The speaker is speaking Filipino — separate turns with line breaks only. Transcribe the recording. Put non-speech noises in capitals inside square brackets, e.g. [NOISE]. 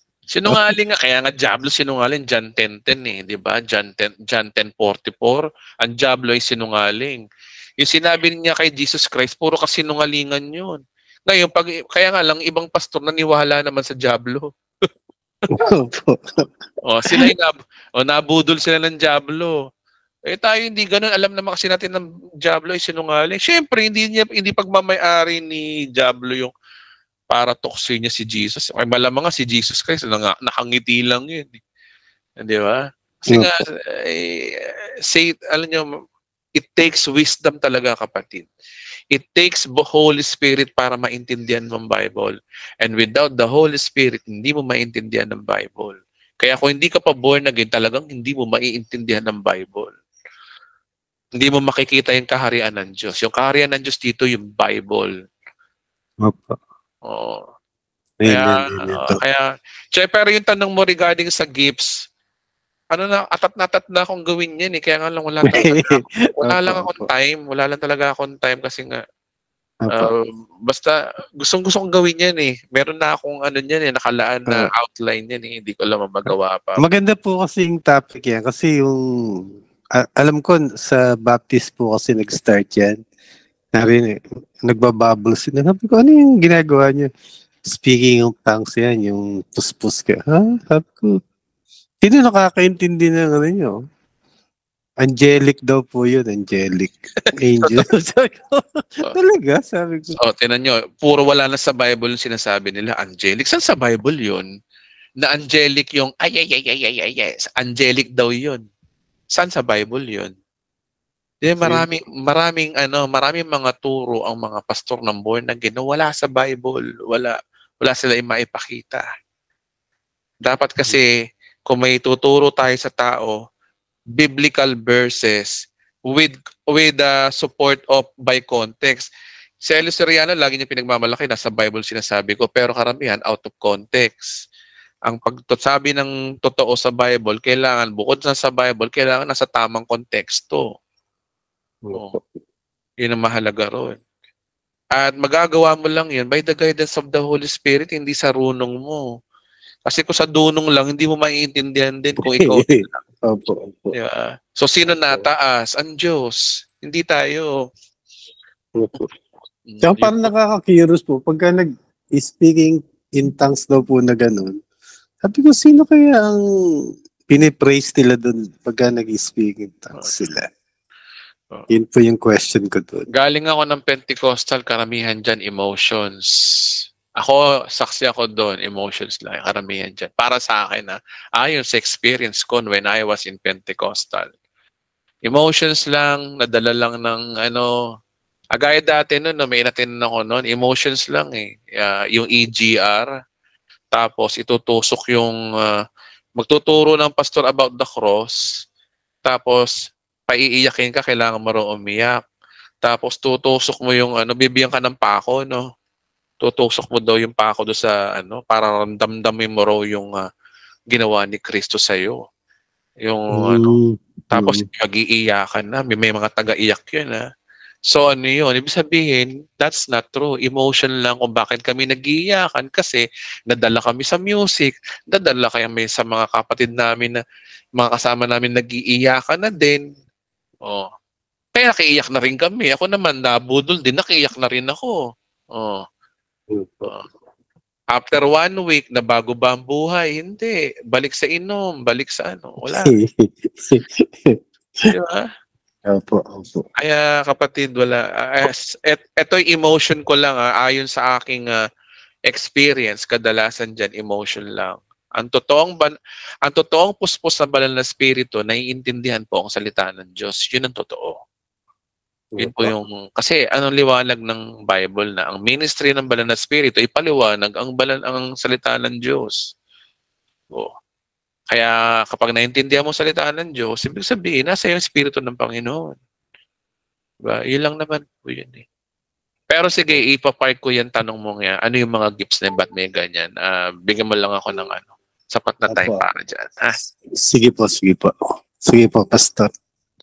Sinungaling nga kaya nga Diablo sinungaling John 10:10 eh, 'di ba? John 10 John 10:44, ang Diablo ay sinungaling. Yung sinabi niya kay Jesus Christ, puro kasinungalingan 'yun. Ngayon, pag kaya nga lang ibang pastor naniwala naman sa Diablo. [LAUGHS]
Opo.
Oh, sila yung nab- oh, nabudol sila ng Diablo. Eh tayo hindi ganoon, alam naman kasi natin ng Diablo ay sinungaling. Syempre, hindi niya hindi pagmamay-ari ni Diablo yung para tukso niya si Jesus. Ay malamang nga si Jesus Christ na nakangiti lang yun. Di ba? Kasi nga, eh, say, alam niyo, it takes wisdom talaga kapatid. It takes the Holy Spirit para maintindihan mo ang Bible. And without the Holy Spirit, hindi mo maintindihan ng Bible. Kaya kung hindi ka pa born again, talagang hindi mo maiintindihan ng Bible. Hindi mo makikita yung kaharian ng Diyos. Yung kaharian ng Diyos dito, yung Bible.
Opo.
Oo. Kaya,
amen.
oo, kaya, Che, pero yung tanong mo regarding sa gifts, ano na, atat na atat na akong gawin yan eh. Kaya nga lang, wala, talaga, [LAUGHS] wala lang akong time. Wala lang talaga akong time kasi nga, uh, basta, gustong gusto kong gawin yan eh. Meron na akong ano yan eh, nakalaan na outline yan eh. Hindi ko lang magawa pa.
Maganda po kasi yung topic yan kasi yung a- alam ko sa Baptist po kasi nag-start yan. Narin, nagbabubble sila. Sabi ko, ano yung ginagawa niyo? Speaking of tongues yan, yung puspus ka. Ha? Sabi ko, sino nakakaintindi ng ano nyo? Angelic daw po yun, angelic. [LAUGHS] Angel. [LAUGHS] sabi ko, talaga? Sabi ko,
Oh, tinan nyo, puro wala na sa Bible sinasabi nila, angelic. Saan sa Bible yun? Na angelic yung, ay, ay, ay, ay, ay, ay, ay. Angelic daw yun. Saan sa Bible yun? Di, maraming, maraming, ano, maraming mga turo ang mga pastor ng born na wala sa Bible. Wala, wala sila maipakita. Dapat kasi, kung may tuturo tayo sa tao, biblical verses with with the support of by context. Si Elio Soriano, lagi niya pinagmamalaki, nasa Bible sinasabi ko, pero karamihan out of context. Ang pagsabi ng totoo sa Bible, kailangan, bukod sa sa Bible, kailangan nasa tamang konteksto. Oo. Yun ang mahalaga ron. At magagawa mo lang yun by the guidance of the Holy Spirit, hindi sa runong mo. Kasi kung sa dunong lang, hindi mo maiintindihan din kung ikaw [LAUGHS]
opo, opo.
Di ba? So, sino nataas? Ang Diyos. Hindi tayo.
opo.
Mm,
Tsaka parang
po.
nakaka-curious po, pagka nag-speaking in tongues daw po na ganun, sabi ko, sino kaya ang pinipraise nila dun pagka nag-speaking tongues sila.
Oo.
Yun po yung question ko dun.
Galing ako ng Pentecostal, karamihan dyan emotions. Ako, saksi ako doon, emotions lang, karamihan dyan. Para sa akin, na ayon sa experience ko when I was in Pentecostal. Emotions lang, nadala lang ng ano, agaya dati noon, no, may inatin ako noon, emotions lang eh. Ah, yung EGR, tapos itutusok yung, ah, magtuturo ng pastor about the cross, tapos paiiyakin ka, kailangan raw umiyak. Tapos tutusok mo yung ano, bibigyan ka ng pako, no? Tutusok mo daw yung pako do sa ano, para ramdamdamin mo raw yung ah, ginawa ni Kristo sa iyo. Yung ano,
Mm,
tapos
mm.
mag-iiyakan na, may, may mga taga-iyak yun ha. So ano yun, ibig sabihin, that's not true. Emotion lang kung bakit kami nag-iiyakan kasi nadala kami sa music, nadala kami sa mga kapatid namin na mga kasama namin nag-iiyakan na din. Oh. Kaya nakiiyak na rin kami. Ako naman, nabudol din, nakiiyak na rin ako. Oh. Oh. After one week, na bago ba ang buhay? Hindi. Balik sa inom, balik sa ano. Wala. [LAUGHS] Di ba?
Opo, opo.
Kaya kapatid, wala. ah, es- et, yung emotion ko lang ah, ayon sa aking ah, experience, kadalasan dyan, emotion lang. Ang totoong, ban, ang totoong puspos na banal na spirito, naiintindihan po ang salita ng Diyos. Yun ang totoo. Yun po yung, kasi anong liwanag ng Bible na ang ministry ng banal na spirito, ipaliwanag ang banal ang salita ng Diyos. O. Kaya kapag naintindihan mo salita ng Diyos, ibig sabihin, nasa yung spirito ng Panginoon. Diba? Yun lang naman po yun eh. Pero sige, ipapark ko yan tanong mo nga. Ano yung mga gifts na ba't may ganyan? Ah, bigyan mo lang ako ng ano. Sapat na time para dyan. Ah,
Sige po, sige po. Sige po, Pastor.